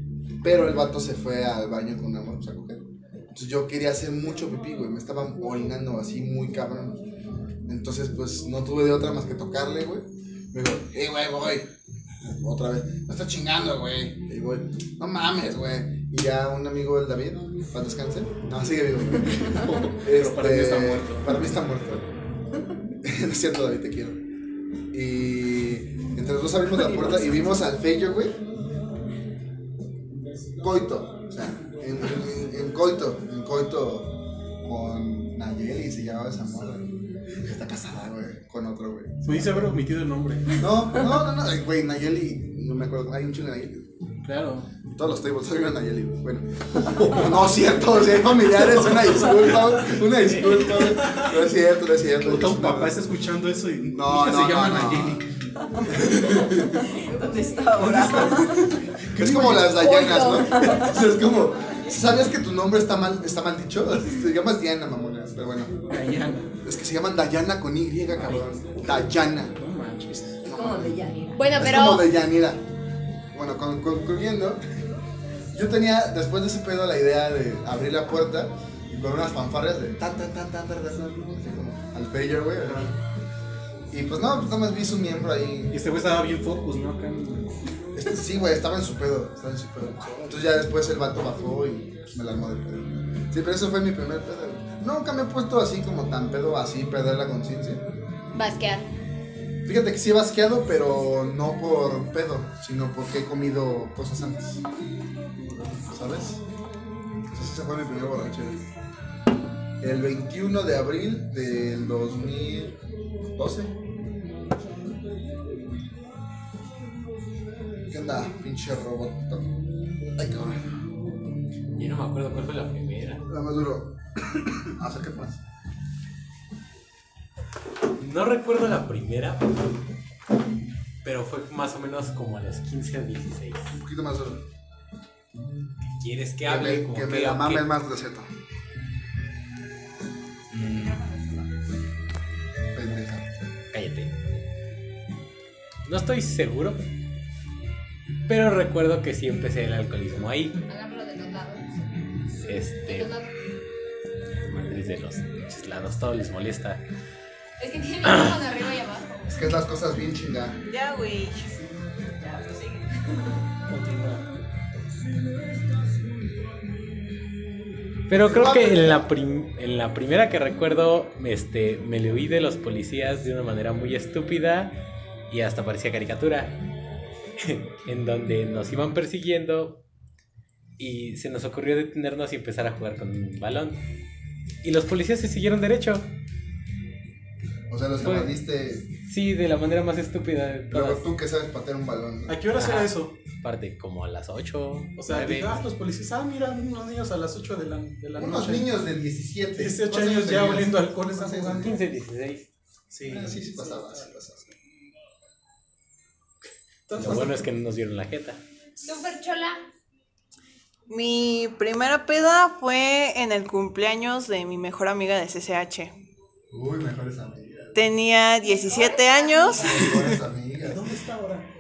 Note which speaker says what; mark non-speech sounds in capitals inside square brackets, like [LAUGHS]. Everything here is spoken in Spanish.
Speaker 1: Pero el vato se fue al baño con una morra, o sea, coger. Entonces yo quería hacer mucho pipí, güey. Me estaba orinando así muy cabrón. Entonces, pues no tuve de otra más que tocarle, güey. Me dijo, hey, güey, voy. Otra vez, me está chingando, güey. Y voy, no mames, güey. Y ya un amigo del David, para descanse. No, sigue vivo.
Speaker 2: [LAUGHS] Pero para mí está muerto.
Speaker 1: Para mí está muerto. [LAUGHS] Lo siento, David, te quiero. Y entre los dos abrimos la puerta y vimos al Fello, güey. Coito, o sea, en, en- en coito, en coito con Nayeli se llamaba esa morra. Está casada, güey, con otro, güey.
Speaker 2: Pudiste haber omitido el nombre.
Speaker 1: No, no, no, no, güey, Nayeli, no me acuerdo, hay un chingo de Nayeli.
Speaker 2: Claro.
Speaker 1: Todos los tables salieron a Nayeli. Bueno, [LAUGHS] no es cierto, si hay familiares, una disculpa, una disculpa. güey. No es cierto, no es cierto.
Speaker 2: Puta, un papá está escuchando eso y
Speaker 1: No,
Speaker 2: "Mi hija
Speaker 1: no,
Speaker 2: se llama
Speaker 1: no, no.
Speaker 2: Nayeli.
Speaker 3: ¿Dónde está [LAUGHS] ahora?
Speaker 1: Que es como las Dayanas, ¿no? [LAUGHS] O sea, es como, ¿sabías que tu nombre está mal, está mal dicho? Te llamas Diana, mamona, pero bueno.
Speaker 2: Dayana.
Speaker 1: Es que se llaman Dayana con Y, cabrón. Dayana.
Speaker 2: No manches.
Speaker 1: No,
Speaker 3: Como de ya.
Speaker 4: Bueno,
Speaker 1: Es
Speaker 4: pero
Speaker 1: como de Yanira. Bueno, con- concluyendo, yo tenía después de ese pedo la idea de abrir la puerta y con unas fanfarrias de tan tan tan tan tan tan, tan, así como al pello, güey. ajá. Y pues no, pues nada más vi su miembro ahí.
Speaker 2: Y este güey estaba bien focus, ¿no? Acá en-
Speaker 1: Este, sí, güey, estaba en su pedo. Estaba en su pedo. Entonces ya después el vato bajó y pues, me la armó de pedo. Sí, pero eso fue mi primer pedo. güey. Nunca me he puesto así como tan pedo, así, perder la conciencia.
Speaker 4: Basquear.
Speaker 1: Fíjate que sí he basqueado, pero no por pedo, sino porque he comido cosas antes. ¿Sabes? Entonces ese fue mi primer borracho. güey. El 21 de abril del 2012. ¿Qué onda, pinche robot? Ay, cabrón.
Speaker 5: Yo no me acuerdo cuál fue la primera.
Speaker 1: La más duro. [COUGHS] Acércate más.
Speaker 5: No recuerdo la primera, pero fue más o menos como a los 15 o 16.
Speaker 1: Un poquito más duro.
Speaker 5: ¿Quieres que
Speaker 1: Que
Speaker 5: hable?
Speaker 1: me,
Speaker 5: Como
Speaker 1: que me la
Speaker 5: que-
Speaker 1: mames más de Z. Pendeja.
Speaker 5: Cállate. No estoy seguro, pero recuerdo que sí empecé el alcoholismo ahí.
Speaker 4: Agárralo de los lados. De
Speaker 5: Este,
Speaker 4: los lados.
Speaker 5: desde los pinches lados, todo les molesta.
Speaker 4: Es que
Speaker 1: [COUGHS]
Speaker 4: tiene micrófono arriba y abajo.
Speaker 1: Es que es las cosas bien chingadas.
Speaker 3: Ya, güey. Ya, pues sigue.
Speaker 5: Pero creo que en la, prim- en la primera que recuerdo, este, me le huí de los policías de una manera muy estúpida y hasta parecía caricatura. [LAUGHS] en donde nos iban persiguiendo y se nos ocurrió detenernos y empezar a jugar con un balón. Y los policías se siguieron derecho.
Speaker 1: O sea, los que
Speaker 5: Pues-
Speaker 1: perdiste.
Speaker 5: Sí, de la manera más estúpida de
Speaker 1: Luego
Speaker 5: todas.
Speaker 1: tú que sabes patear un balón. ¿no?
Speaker 2: ¿A qué hora
Speaker 5: Ajá.
Speaker 2: será eso?
Speaker 5: Parte como a las 8.
Speaker 2: O sea, que, ah, los policías, ah, mira, unos niños a las 8 de la, de la
Speaker 1: Unos
Speaker 2: noche.
Speaker 1: niños de 17.
Speaker 2: 18
Speaker 1: ¿cuántos
Speaker 2: años ya
Speaker 1: tenías?
Speaker 2: oliendo alcohol, están
Speaker 1: ¿Cuántos años
Speaker 2: jugando.
Speaker 5: 15, 16.
Speaker 2: Sí,
Speaker 1: Ah, Sí, sí pasaba, sí pasaba.
Speaker 2: Entonces,
Speaker 5: Lo bueno es que no nos dieron la jeta.
Speaker 4: Super chola.
Speaker 6: Mi primera peda fue en el cumpleaños de mi mejor amiga de CCH.
Speaker 1: Uy, mejores amigas.
Speaker 6: Tenía 17 años.
Speaker 1: [LAUGHS] Mejores amigas.
Speaker 2: ¿Dónde está ahora?